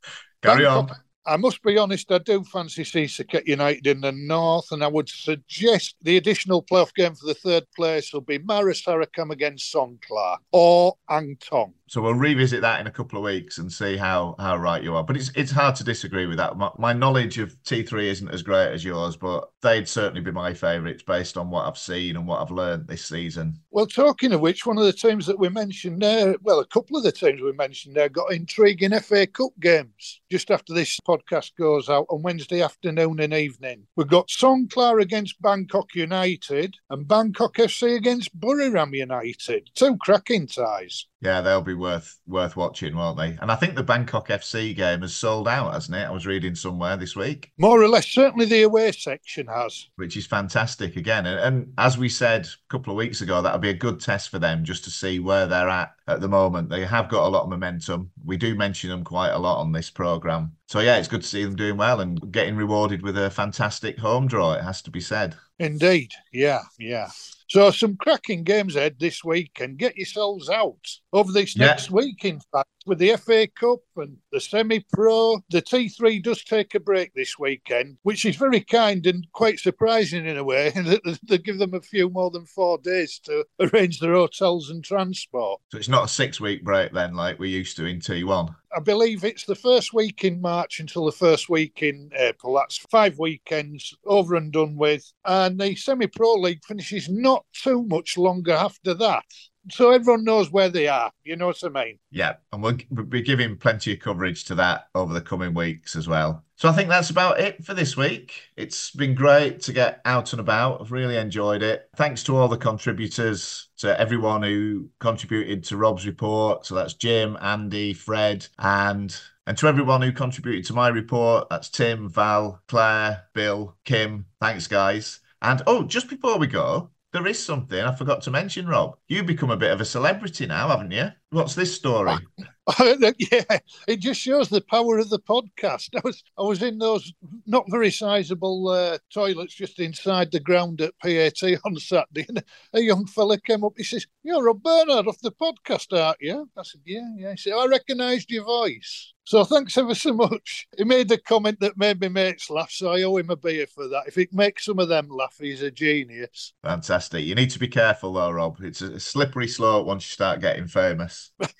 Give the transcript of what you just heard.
Carry Bangkok, on. I must be honest, I do fancy Sisaket United in the north, and I would suggest the additional playoff game for the third place will be Maha Sarakham against Songkhla or Ang Thong. So we'll revisit that in a couple of weeks and see how how right you are. But it's it's hard to disagree with that. My, my knowledge of T3 isn't as great as yours, but they'd certainly be my favourites based on what I've seen and what I've learned this season. Well, talking of which, one of the teams that we mentioned there, well, a couple of the teams we mentioned there got intriguing FA Cup games just after this podcast goes out on Wednesday afternoon and evening. We've got Songkhla against Bangkok United and Bangkok FC against Buriram United. Two cracking ties. Yeah, they'll be worth worth watching, won't they? And I think the Bangkok FC game has sold out, hasn't it? I was reading somewhere this week. More or less, certainly the away section has. Which is fantastic again. And, and as we said a couple of weeks ago, that'll be a good test for them just to see where they're at at the moment. They have got a lot of momentum. We do mention them quite a lot on this programme. So, yeah, it's good to see them doing well and getting rewarded with a fantastic home draw, it has to be said. Indeed. Yeah, yeah. So some cracking games ahead this week and get yourselves out over this Yeah. next week, in fact, with the FA Cup and the semi-pro. The T3 does take a break this weekend, which is very kind and quite surprising in a way that they give them a few more than four days to arrange their hotels and transport. So it's not a six week break then, like we used to in T1. I believe it's the first week in March until the first week in April. That's five weekends over and done with. And the semi pro league finishes not too much longer after that. So everyone knows where they are. You know what I mean? Yeah, and we'll be giving plenty of coverage to that over the coming weeks as well. So I think that's about it for this week. It's been great to get out and about. I've really enjoyed it. Thanks to all the contributors, to everyone who contributed to Rob's report. So that's Jim, Andy, Fred, and and to everyone who contributed to my report. That's Tim, Val, Clare, Bill, Kim. Thanks, guys. And oh, just before we go, there is something I forgot to mention, Rob. You've become a bit of a celebrity now, haven't you? What's this story? yeah, it just shows the power of the podcast. I was I was in those not very sizable uh, toilets just inside the ground at PAT on Saturday, and a young fella came up. He says, "You're Rob Bernard off the podcast, aren't you?" I said, "Yeah, yeah." He said, "I recognised your voice." So thanks ever so much. He made a comment that made my mates laugh, so I owe him a beer for that. If it makes some of them laugh, he's a genius. Fantastic. You need to be careful though, Rob. It's a slippery slope once you start getting famous.